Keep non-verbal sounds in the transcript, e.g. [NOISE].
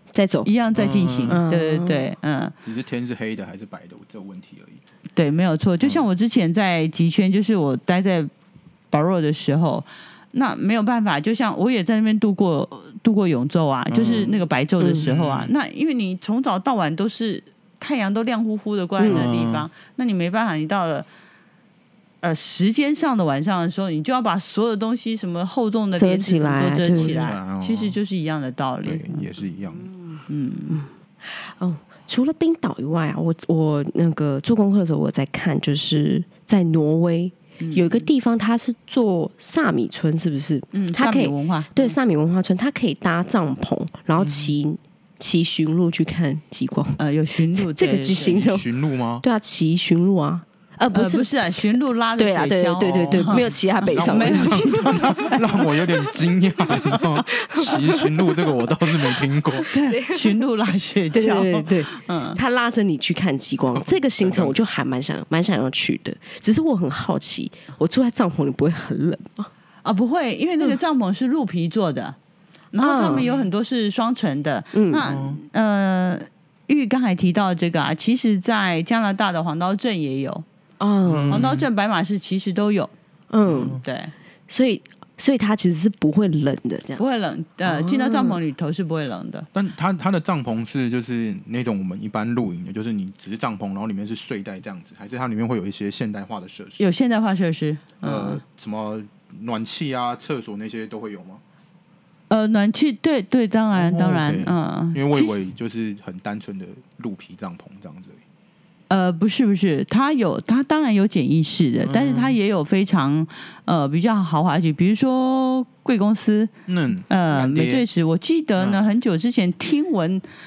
再走一样在进行，嗯对对对，嗯，只是天是黑的还是白的这个问题而已。对，没有错。就嗯像我之前在极圈，就是我待在保若的时候，那没有办法，就像我也在那边度过度过永昼啊，嗯就是那个白昼的时候啊，那因为你从早到晚都是太阳都亮乎乎的挂在那个地嗯方，那你没办法，你到了。呃，时间上的晚上的时候，你就要把所有东西，什么厚重的遮帘子起什么都来哦遮对起对来，对其实就是一样的道理对。，也是一样。嗯，除了冰岛以外啊，我我那个做功课的时候，我在看，就是在挪威有一个地方，它是做萨米村，是不是？嗯，嗯它萨可米以文化对，萨米文化村，它可以搭帐篷，然后骑、骑驯鹿去看极光。呃有驯鹿这个对骑行程，寻路吗？对啊，骑驯鹿啊，呃，不呃是，不是啊，驯鹿拉着对啊，雪对橇，哦对对 [LAUGHS] 对对，没有骑他北上，没有骑 [LAUGHS] 让我有点惊讶。然后骑寻路这个我倒是没听过。 [LAUGHS] 驯鹿拉雪 [LAUGHS] 对对对橇，对，对嗯，哦他拉着你去看极光，这个行程我就还蛮想蛮想要去的。只是我很好奇，我住在帐篷里不会很冷吗？啊，不会，因为嗯那个帐篷是鹿皮做的，然后他们有很多是双层的。嗯那嗯呃，玉刚才提到这个啊，其实，在加拿大的黄刀镇也有，嗯黄刀镇、白马市其实都有，嗯，对，所以所以它其实是不会冷的，这样不会冷，哦呃，进到帐篷里头是不会冷的。但他他的帐篷是就是那种我们一般露营的，就是你只是帐篷，然后里面是睡袋这样子，还是它里面会有一些现代化的设施？有现代化设施，嗯呃，什么暖气啊、厕所那些都会有吗？呃，暖气，对对，当然哦当然 OK，嗯，因为我其以实为就是很单纯的鹿皮帐篷这样子而已。呃，不是不是，它有它当然有简易式的，但是它也有非常呃比较豪华级，比如说贵公司，嗯，呃，干爹美最石，我记得呢，很久之前听闻。